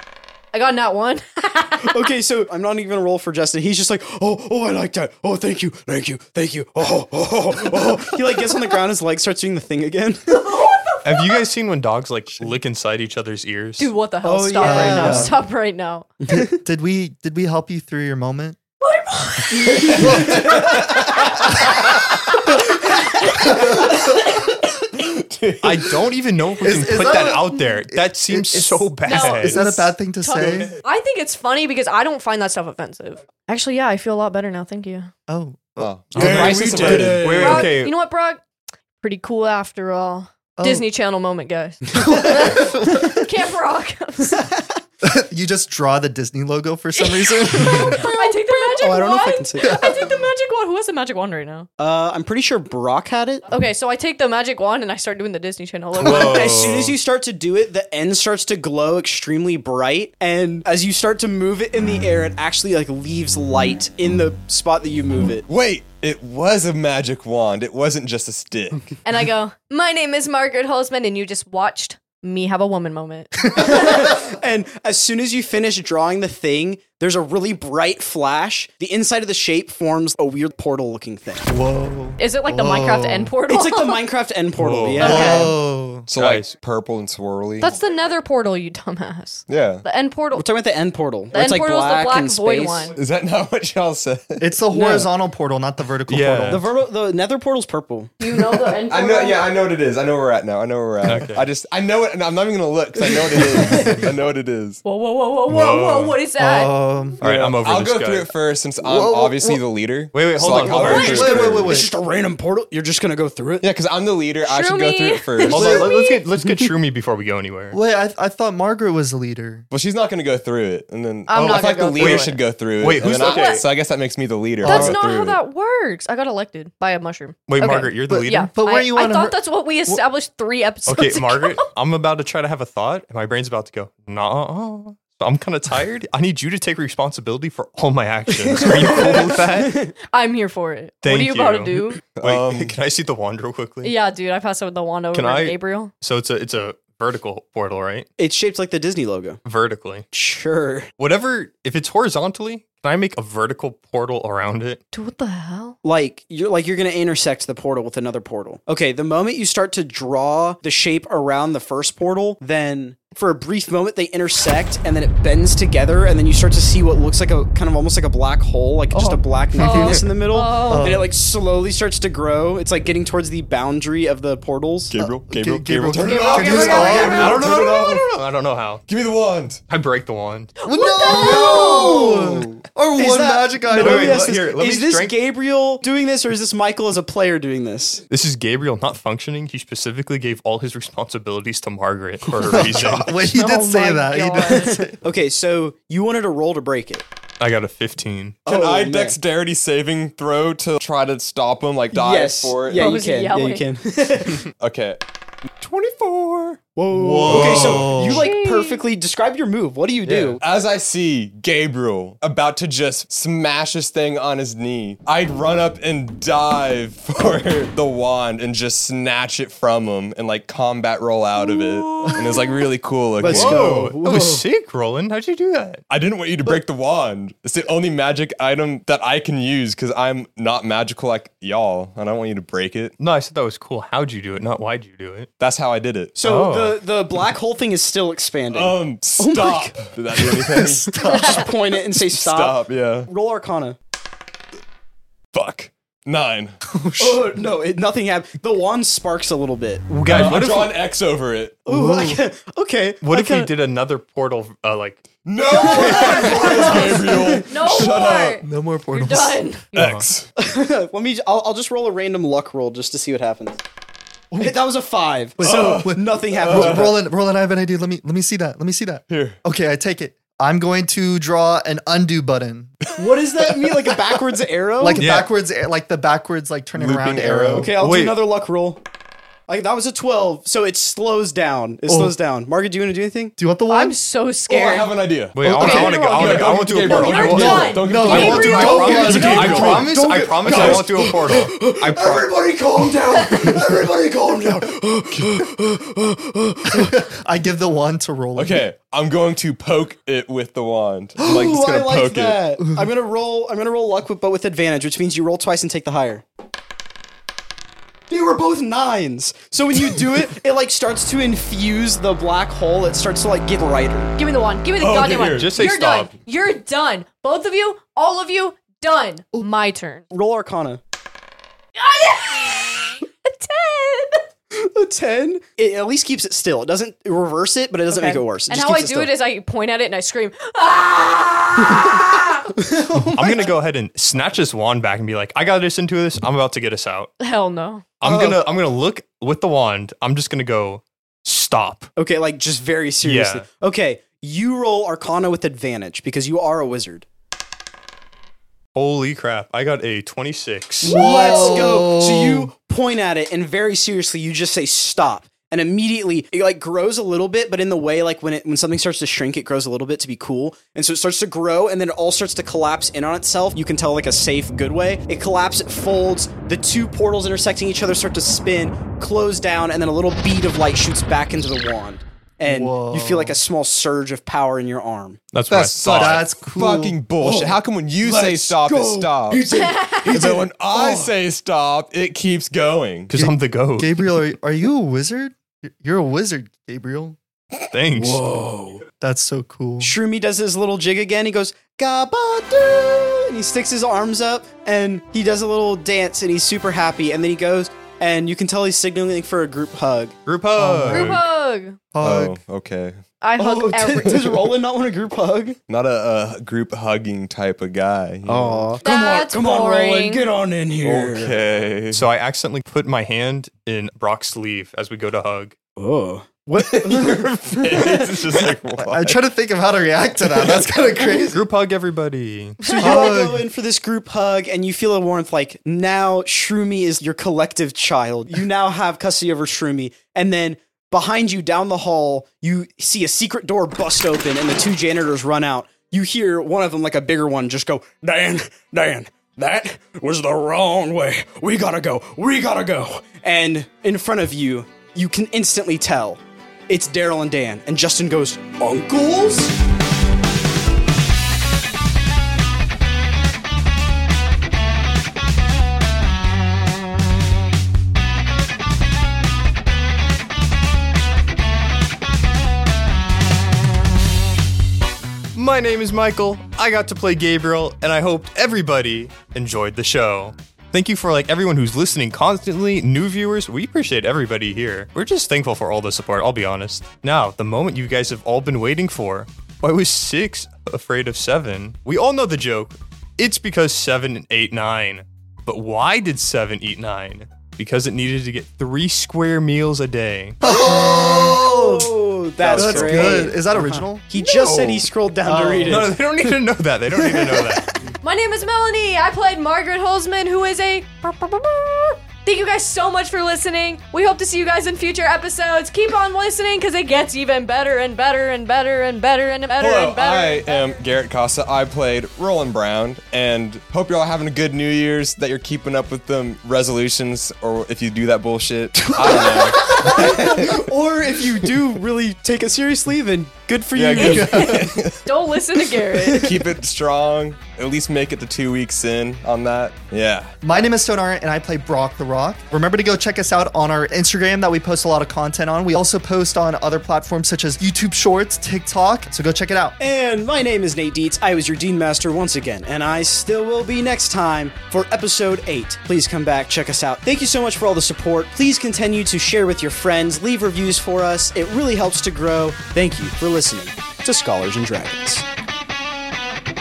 I got not one. okay, so I'm not even gonna roll for Justin. He's just like, oh, oh, I like that. Oh, thank you, thank you, thank you. Oh, oh, oh, oh. He like gets on the ground, his leg starts doing the thing again. Have you guys seen when dogs like lick inside each other's ears? Dude, what the hell? Oh, Stop right yeah. now. Stop right now. did we did we help you through your moment? I don't even know if we Is- can is put that, that a- out there. That seems it's- so bad. Is that a bad thing to say? I think it's funny because I don't find that stuff offensive. Actually, yeah, I feel a lot better now. Thank you. Oh, Oh. Yeah, Wait, we wait, did it. wait, Brock, okay. You know what, Brock? Pretty cool after all. Oh. Disney Channel moment, guys. Camp Rock. you just draw the Disney logo for some reason. I take the magic oh, I don't know wand. if I can say. That. I take the magic wand. Who has the magic wand right now? Uh, I'm pretty sure Brock had it. Okay, so I take the magic wand and I start doing the Disney Channel logo. Whoa. As soon as you start to do it, the end starts to glow extremely bright, and as you start to move it in the air, it actually like leaves light in the spot that you move it. Wait, it was a magic wand. It wasn't just a stick. And I go, My name is Margaret Holzman, and you just watched me have a woman moment. And as soon as you finish drawing the thing, there's a really bright flash. The inside of the shape forms a weird portal-looking thing. Whoa. Is it like the Minecraft end portal? It's like the Minecraft end portal. Whoa. Yeah. Oh. So Guys. like purple and swirly. That's the nether portal, you dumbass. yeah. The end portal. We're talking about the end portal. The where it's end like portal's black the black and void space. one. Is that not what y'all said? It's the horizontal portal, not the vertical Yeah. The portal. verbo- the nether portal's purple. You know the end I know. Yeah, I know what it is. I know where we're at now. I know where we're at. I just I know it, and I'm not even gonna look because I know what it is. I know what it is. Whoa, whoa, whoa, whoa, whoa, whoa, what is that? Um, All right, I'm over I'll this go guy. through it first since I'm Whoa, whoa, obviously the leader. Wait, wait, So, hold like, on, I'll hold go on. through Wait, wait, it first. wait, wait. It's just a random portal. You're just gonna go through it. Yeah, because I'm the leader. I should go through Shroomy. it first. Hold on, let, us get let's get Shroomy before we go anywhere. wait, I, I thought Margaret was the leader. Well, she's not gonna go through it, and then I'm oh, not I feel like gonna the go leader through should it. go through it. Wait, and who's then the- I- okay. So I guess that makes me the leader. That's I'll go not through how it. that works. I got elected by a mushroom. Wait, Okay. Margaret, you're the leader. Yeah, But were I, you I on thought her- that's what we established three episodes. Okay, ago. Margaret, I'm about to try to have a thought, and my brain's about to go, nah. So I'm kind of tired. I need you to take responsibility for all my actions. Are you cool with that? I'm here for it. Thank what are you, about to do? Wait, Um, can I see the wand real quickly? Yeah, dude, I passed out the wand over Can to I- Gabriel. So it's a it's a vertical portal, right? It's shaped like the Disney logo. Vertically. Sure. Whatever. If it's horizontally, can I make a vertical portal around it? Dude, what the hell? like you're like you're going to intersect the portal with another portal. Okay, the moment you start to draw the shape around the first portal, then for a brief moment they intersect and then it bends together and then you start to see what looks like a kind of almost like a black hole, like just a black nothingness in the middle. Oh. And it like slowly starts to grow. It's like getting towards the boundary of the portals. Gabriel, Gabriel, Gabriel, Gabriel, turn it Gabriel, off. turn Turn it it off. off. I don't know. I Turn don't it know. I off. don't know, I don't know how. Give me the wand. I break the wand. no! Or one Is that- magic no, item. let me wait, ask let- this. here, let me is this drink- Gabriel doing this or is this Michael as a player doing this? This is Gabriel not functioning. He specifically gave all his responsibilities to Margaret for a reason. Wait, he did Oh say my that. He God. did say- Okay, so you wanted a roll to break it. I got a 15. Can Oh, I man. dexterity saving throw to try to stop him, like dive yes. for it? Yeah, What you Oh, was he can. yeah, you yelling? can. Okay. Okay, so you like Jeez. perfectly describe your move. What do you do? As I see Gabriel about to just smash his thing on his knee, I'd run up and dive for the wand and just snatch it from him and like combat roll out of it. And it's like really cool looking. Let's go. Whoa, that was sick, Roland. How'd you do that? I didn't want you to break the wand. It's the only magic item that I can use because I'm not magical like y'all. and I don't want you to break it. No, I said that was cool. How'd you do it? Not why'd you do it? That's how I did it. So Oh. the the black hole thing is still expanding. Um, stop. Did that do anything? stop. Just point it and say stop. Stop. Yeah. Roll Arcana. Fuck. Nine. Oh no, it, nothing happened. The wand sparks a little bit. Guys, Uh, I what if, draw an X over it. Ooh, I can't- okay. what I if he kinda- did another portal? Uh, like, No. Gabriel. No Shut more. no more You're portals. done. X. Let me. I'll, I'll just roll a random luck roll just to see what happens. Hey, That was a five. so Oh, wait. oh. nothing Ro- happened. Roland, Roland, I have an idea. Let me let me see that. Let me see that. Here. Okay, I take it. I'm going to draw an undo button, what does that mean? Like a backwards arrow? like a Yeah. backwards, like the backwards, like turning Looping around arrow. arrow. okay, I'll Wait. do another luck roll. Like that was a twelve, so it slows down. It slows down. Margaret, do you want to do anything? Do you want the one? I'm so Oh, I scared. have an idea. Wait, I want Okay. I want to go. I want to go. I want to do a No, portal. you're I done. want- Don't No, I Gabriel, want to. I don't promise. get it. I Don't promise. get it. I promise. I want to do a portal. I promise. Everybody calm down. Everybody calm down. I give the one to roll. Okay, I'm going to poke it with the wand. I'm like just Ooh, I gonna like poke it. that. I'm gonna roll. I'm gonna roll luck, with, but with advantage, which means you roll twice and take the higher. They were both nines. So when you do it, it like starts to infuse the black hole. It starts to like get brighter. Give me the one. Give me the goddamn here. one. Just say You're stop. done. You're done. Both of you, all of you, done. My turn. Roll Arcana. A ten. A ten. It at least keeps it still. It doesn't reverse it, but it doesn't make it worse. It and just how I keeps do still. it is I point at it and I scream, ah! I'm gonna go ahead and snatch this wand back and be like, I got us into this. I'm about to get us out. Hell no. I'm gonna. I'm gonna look with the wand. I'm just gonna go. Stop. okay, like just very seriously. Okay, you roll Arcana with advantage because you are a wizard. Holy crap! I got a 26. Let's go. So you point at it and very seriously you just say stop. And immediately it like grows a little bit, but in the way like when it when something starts to shrink, it grows a little bit to be cool. And so it starts to grow and then it all starts to collapse in on itself. You can tell like a safe good way. It collapses, it folds, the two portals intersecting each other start to spin, close down, and then a little bead of light shoots back into the wand. And you feel like a small surge of power in your arm. That's what I That's thought. such That's cool. fucking bullshit. How come when you say stop, it stops? but when oh. I say stop, it keeps going. Because I'm the goat. Gabriel, are, are you a wizard? You're a wizard, Gabriel. Thanks. That's so cool. Shroomy does his little jig again. He goes, Gabadoo! And he sticks his arms up and he does a little dance and he's super happy. And then he goes, and you can tell he's signaling for a group hug. Group hug. Group hug. Hug. Oh, okay. I hug Oh, every. does Roland not want a group hug? Not a, a group hugging type of guy. you know? Oh. That's boring. Get on in here. Okay. So I accidentally put my hand in Brock's sleeve as we go to hug. Oh. it's just like I try to think of how to react to that. That's kind of crazy. group hug everybody. So you all go in for this group hug and you feel a warmth like now Shroomy is your collective child. You now have custody over Shroomy. And then behind you down the hall, you see a secret door bust open and the two janitors run out. You hear one of them, like a bigger one, just go, Dan, Dan, that was the wrong way. We gotta go. We gotta go. and in front of you, you can instantly tell it's Daryl and Dan. And Justin goes, Uncles? My name is Michael. I got to play Gabriel, and I hope everybody enjoyed the show. Thank you for like everyone who's listening constantly, new viewers. We appreciate everybody here. We're just thankful for all the support, I'll be honest. Now, the moment you guys have all been waiting for. Why was 6 afraid of 7? We all know the joke. It's because 7 ate 9. But why did 7 eat 9? Because it needed to get 3 square meals a day. Oh, that's, That's great. good. Is that original? He just said he scrolled down to read it. No, they don't need to know that. They don't need to know that. My name is Melanie. I played Margaret Holzman, who is a. Thank you guys so much for listening. We hope to see you guys in future episodes. Keep on listening because it gets even better and better and better and better and better Hello, and better. I uh, am Garrett Costa. I played Roland Brown, and hope you're all having a good New Year's. That you're keeping up with them resolutions, or if you do that bullshit, I Or if you do really take it seriously, then good for don't you. know. Yeah, good. Don't listen to Garrett. keep it strong. At least make it to two weeks in on that. Yeah. My name is Stone Art and I play Brock the Rock. Remember to go check us out on our Instagram that we post a lot of content on. We also post on other platforms such as YouTube Shorts, TikTok. So go check it out. And my name is Nate Dietz. I was your Dean Master once again, and I still will be next time for episode 8. Please come back, check us out. Thank you so much for all the support. Please continue to share with your friends, leave reviews for us. It really helps to grow. Thank you for listening to Scholars and Dragons.